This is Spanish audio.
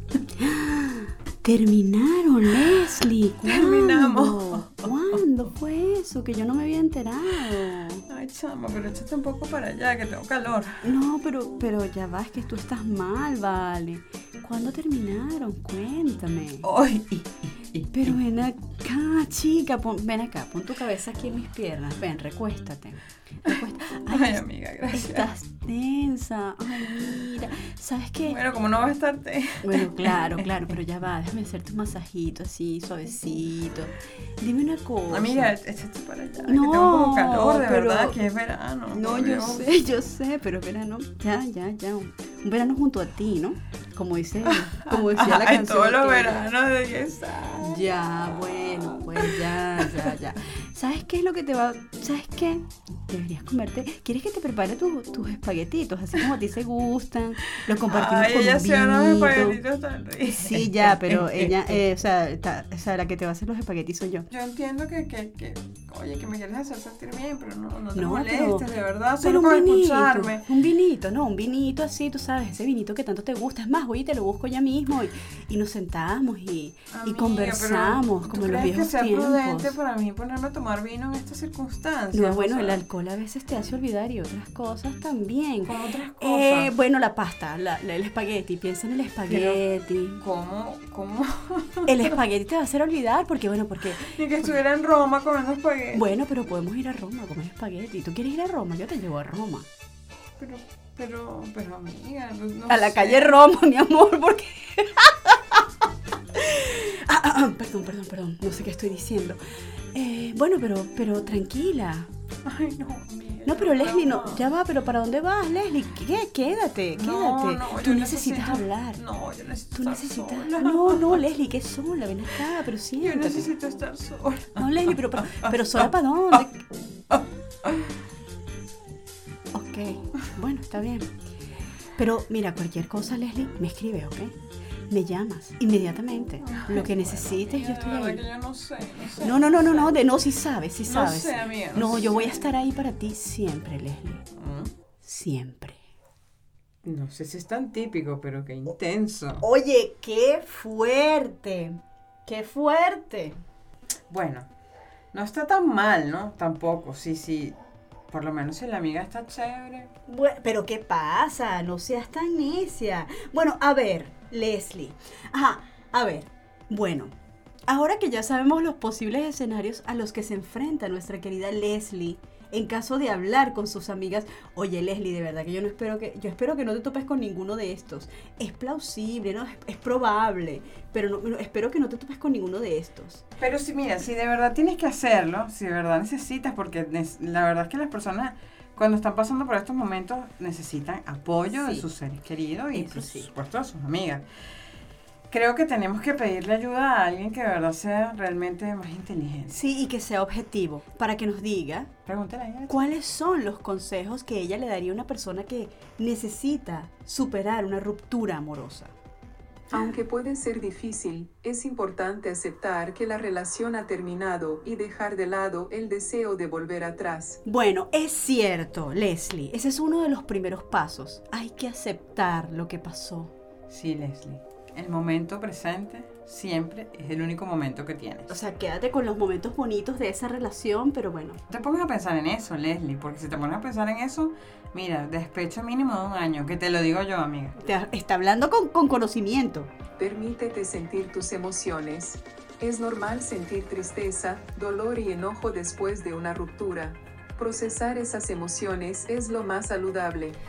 Terminaron, Leslie. ¿Cuándo? Terminamos. ¿Cuándo fue eso? Que yo no me había enterado. Ay, chamo, pero échate un poco para allá, que tengo calor. No, pero, pero ya vas que tú estás mal, vale. ¿Cuándo terminaron? Cuéntame. Ay, Pero ven acá, chica. pon- ven acá, pon tu cabeza aquí en mis piernas. Ven, recuéstate. Recuéstate. ay, amiga, gracias. Estás tensa. Ay, mira. ¿Sabes qué? Bueno, Bueno, como no va a estarte. claro, claro, pero ya va. Déjame hacerte un masajito así, suavecito. Dime una cosa. Amiga, échate para allá. que No, tengo como calor, de pero- verdad, que es verano. No, por yo Dios. sé, yo sé, pero es verano, ya, ya, ya. Un un verano junto a ti, ¿no? Como dice, como decía la Ay, canción. todos los que- veranos de 10 años. Ya, bueno, pues ya, ya, ya. ¿Sabes qué es lo que te va? ¿Sabes qué? Deberías comerte. ¿Quieres que te prepare tu- tus espaguetitos, así como a ti te gustan? Los compartimos Ay, con ella un se unos vinito. espaguetitos tan ricos. Sí, ya, pero ella, eh, o, sea, ta- o sea, la que te va a hacer los espaguetis soy yo. Yo entiendo que, que, que, oye, que me quieres hacer sentir bien, pero no, no te No, molestes, pero- de verdad, Pero solo un por vinito, escucharme. un vinito, no, un vinito así, tú sabes, ese vinito que tanto te gusta. Es más, oye, te lo busco ya mismo y, y nos sentamos y, y Amiga, conversamos pero, como ¿tú en los crees que viejos sea prudente tiempos. para mí ponerme a tomar vino en estas circunstancias? No, bueno, O el sea, alcohol a veces te hace olvidar y otras cosas también. Con otras cosas. Eh, bueno, la pasta, la- la- el espagueti, piensa en el espagueti. ¿Cómo? ¿Cómo? El espagueti te va a hacer olvidar porque, bueno, porque, Ni que estuviera en Roma comiendo espagueti. bueno, pero podemos ir a Roma a comer espagueti. ¿Tú quieres ir a Roma? Yo te llevo a Roma. Pero, pero, pero, amiga, no, no A la sé. calle Roma, mi amor, porque... Ah, ah, ah, perdón, perdón, perdón, no sé qué estoy diciendo. Eh, bueno, pero, pero tranquila. Ay, no, amiga. No, pero Leslie, no, no. ya va, pero ¿para dónde vas, Leslie? ¿Qué? Quédate, quédate. No, no, Tú yo necesitas necesito- hablar. No, yo necesito Tú estar necesitas... sola. No, no, Leslie, que sola, ven acá, pero Yo siéntate. necesito estar sola. No, Leslie, pero, pero, pero sola para dónde. Ok, bueno, está bien. Pero mira, cualquier cosa, Leslie, me escribe, ¿ok? Me llamas inmediatamente. Lo que necesites, yo estoy De verdad ahí. que yo no sé, no sé. No, no, no, no, no, de no, si sabes, si No sabes. sé, amiga, no No, sé. yo voy a estar ahí para ti siempre, Leslie. Mm. Siempre. No sé si es tan típico, pero qué intenso. Oye, qué fuerte. Qué fuerte. Bueno, no está tan mal, ¿no? Tampoco, sí, sí. Por lo menos si la amiga está chévere. Bue- pero ¿qué pasa? No seas tan necia. Bueno, a ver, Leslie. Ajá, a ver. Bueno, ahora que ya sabemos los posibles escenarios a los que se enfrenta nuestra querida Leslie en caso de hablar con sus amigas, oye Leslie, de verdad que yo no espero que yo espero que no te topes con ninguno de estos. Es plausible, no es, es probable, pero no- no- espero que no te topes con ninguno de estos. Pero si, mira, si de verdad tienes que hacerlo, si de verdad necesitas, porque nes- la verdad es que las personas cuando están pasando por estos momentos necesitan apoyo de Sí. sus seres queridos y pues, Eso por sí. supuesto de sus amigas. Creo que tenemos que pedirle ayuda a alguien que de verdad sea realmente más inteligente. Sí, y que sea objetivo, para que nos diga Pregúntale a ella. ¿Cuáles son los consejos que ella le daría a una persona que necesita superar una ruptura amorosa? Aunque puede ser difícil, es importante aceptar que la relación ha terminado y dejar de lado el deseo de volver atrás. Bueno, es cierto, Leslie, ese es uno de los primeros pasos. Hay que aceptar lo que pasó. Sí, Leslie. El momento presente siempre es el único momento que tienes. O sea, quédate con los momentos bonitos de esa relación, pero bueno. te pongas a pensar en eso, Leslie, porque si te pones a pensar en eso, mira, despecho mínimo de un año, que te lo digo yo, amiga. Te- está hablando con, con conocimiento. Permítete sentir tus emociones. Es normal sentir tristeza, dolor y enojo después de una ruptura. Procesar esas emociones es lo más saludable.